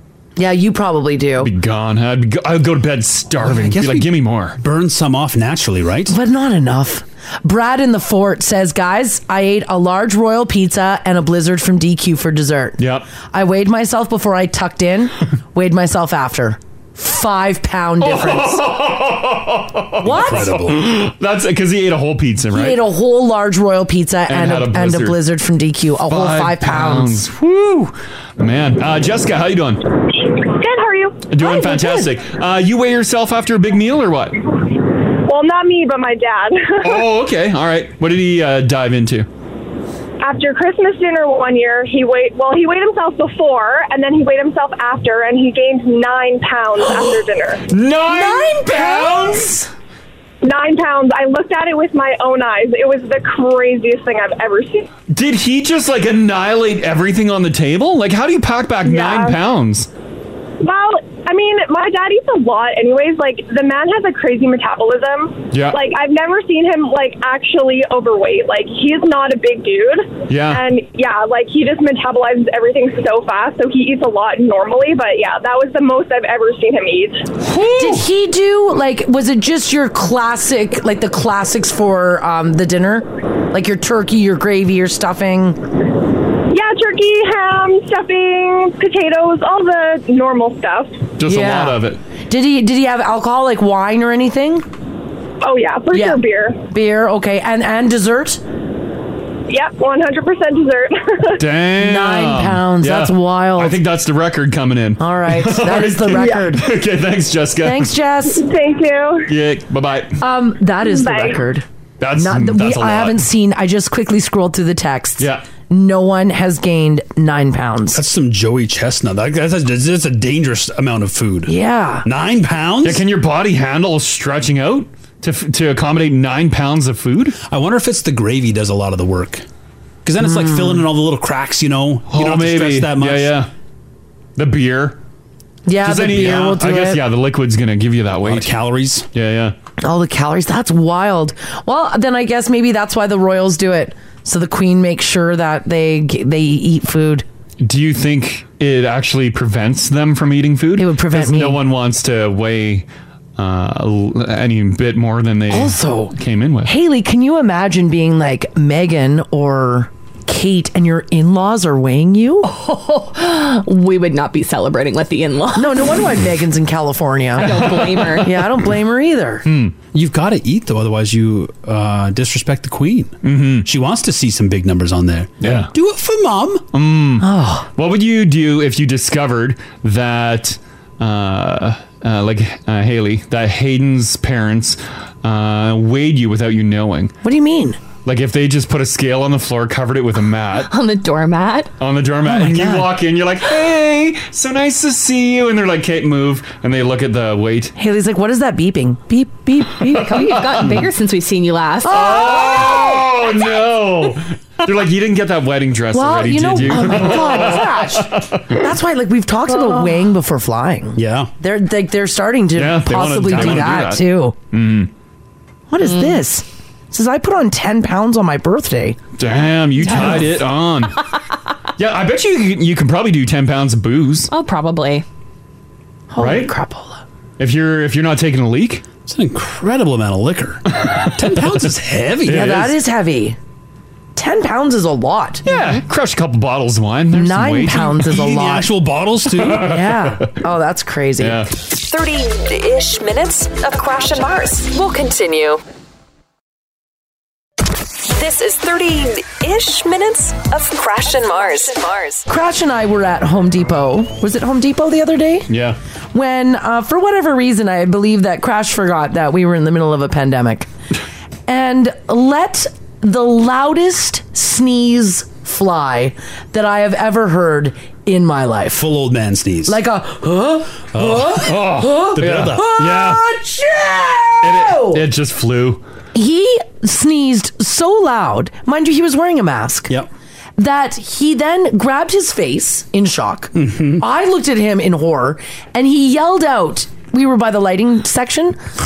yeah, you probably do. Be gone. I'd, be go- I'd go to bed starving. I Be guess like, we- give me more. Burn some off naturally, right? but not enough. Brad in the fort says, Guys, I ate a large royal pizza and a blizzard from DQ for dessert. Yep. I weighed myself before I tucked in, weighed myself after. Five pound difference. what? Incredible. That's because he ate a whole pizza, He right? ate a whole large royal pizza and, had a a, and a blizzard. blizzard from DQ, a whole five pounds. Woo, man. Uh, Jessica, how you doing? Good. How are you? Doing fantastic. Uh, you weigh yourself after a big meal or what? Well, not me, but my dad. Oh, okay. All right. What did he uh, dive into? after Christmas dinner one year, he weighed, well, he weighed himself before, and then he weighed himself after, and he gained nine pounds after dinner. Nine, pounds. Nine pounds. I looked at it with my own eyes. It was the craziest thing I've ever seen. Did he just like annihilate everything on the table? Like, how do you pack back nine pounds? Well, I mean, my dad eats a lot, anyways. Like, the man has a crazy metabolism. Yeah. Like, I've never seen him, like, actually overweight. Like, he's not a big dude. Yeah. And yeah, like, he just metabolizes everything so fast. So he eats a lot normally. But yeah, that was the most I've ever seen him eat. Did he do, like, was it just your classic, like the classics for um, the dinner? Like your turkey, your gravy, your stuffing. Yeah, turkey, ham, stuffing, potatoes, all the normal stuff. Just Yeah. a lot of it. Did he did he have alcohol like wine or anything? Oh yeah, for sure beer. Beer, okay. And and dessert? Yep, 100% dessert. Damn. Nine pounds. That's wild. I think that's the record coming in. All right. That is the record. okay, thanks, Jessica. Thanks, Jess. Thank you. Yeah, bye bye. Um, that is the Bye. record. That's, Not that Mm, we, that's a lot. I haven't seen. I just quickly scrolled through the texts. Yeah. No one has gained nine pounds. That's some Joey Chestnut. That- That's a, that's a dangerous amount of food. yeah. Nine pounds? Yeah, can your body handle stretching out to, f- to accommodate nine pounds of food? I wonder if it's the gravy does a lot of the work. Because then it's like filling in all the little cracks, you know? Oh, You don't have to stress that much. Yeah, yeah. The beer. Yeah. 'Cause The then you- beer yeah, will do uh, I guess, it. yeah, the liquid's going to give you that A lot of weight. calories. Yeah, yeah. All the calories. That's wild. Well, then I guess maybe that's why the royals do it. So the queen makes sure that they g- they eat food. Do you think it actually prevents them from eating food? It would prevent 'Cause me. No one wants to weigh uh, l- any bit more than they Also- came in with. Haley, can you imagine being like Megan or Kate and your in laws are weighing you? We would not be celebrating with the in law. No, no wonder why Megan's in California. Don't blame her. Yeah, I don't blame her either. You've got to eat, though, otherwise you uh, disrespect the queen. Mm-hmm. She wants to see some big numbers on there. Yeah. Do it for mom. What would you do if you discovered that, uh, uh, like uh, Haley, that Hayden's parents uh, weighed you without you knowing? What do you mean? Like if they just put a scale on the floor, covered it with a mat On the doormat. on the doormat, and you Oh God. walk in, you're like, "Hey, so nice to see you," and they're like, "Kate, move," and they look at the weight. Haley's like, what is that beeping? Beep, beep, beep. You've gotten bigger since we've seen you last. Oh no! they're like, "You didn't get that wedding dress Well, already, you know, did you?" oh my god, gosh. That's why, like, we've talked about weighing before flying. Yeah. They're like they're starting to Yeah, they wanna- possibly they do, wanna do that, that. Mm-hmm. too. What is this? It says I put on ten pounds on my birthday. Damn, you tied it on. yeah, I bet you you can probably do ten pounds of booze, oh, probably. Holy Right? crapola! If you're if you're not taking a leak, It's an incredible amount of liquor. 10 pounds is heavy. Yeah, It that is. is heavy. Ten pounds is a lot. yeah, crush a couple bottles of wine. There's some Mm-hmm. Nine weight. pounds is a Eating the lot. actual bottles, too. yeah. Oh, that's crazy. Yeah. 30 ish minutes of Crash and Mars. We'll continue. This is 30 ish minutes of Crash and Mars. Mars. Crash and I were at Home Depot. Was it Home Depot the other day? Yeah. when, uh, for whatever reason, I believe that Crash forgot that we were in the middle of a pandemic and let the loudest sneeze fly that I have ever heard in my life. Full old man sneeze. Like a, huh? Oh, the buildup. Yeah. Achoo! It, it just flew. he sneezed so loud, mind you, he was wearing a mask. Yep. that he then grabbed his face in shock. Mm-hmm. I looked at him in horror and he yelled out, We were by the lighting section.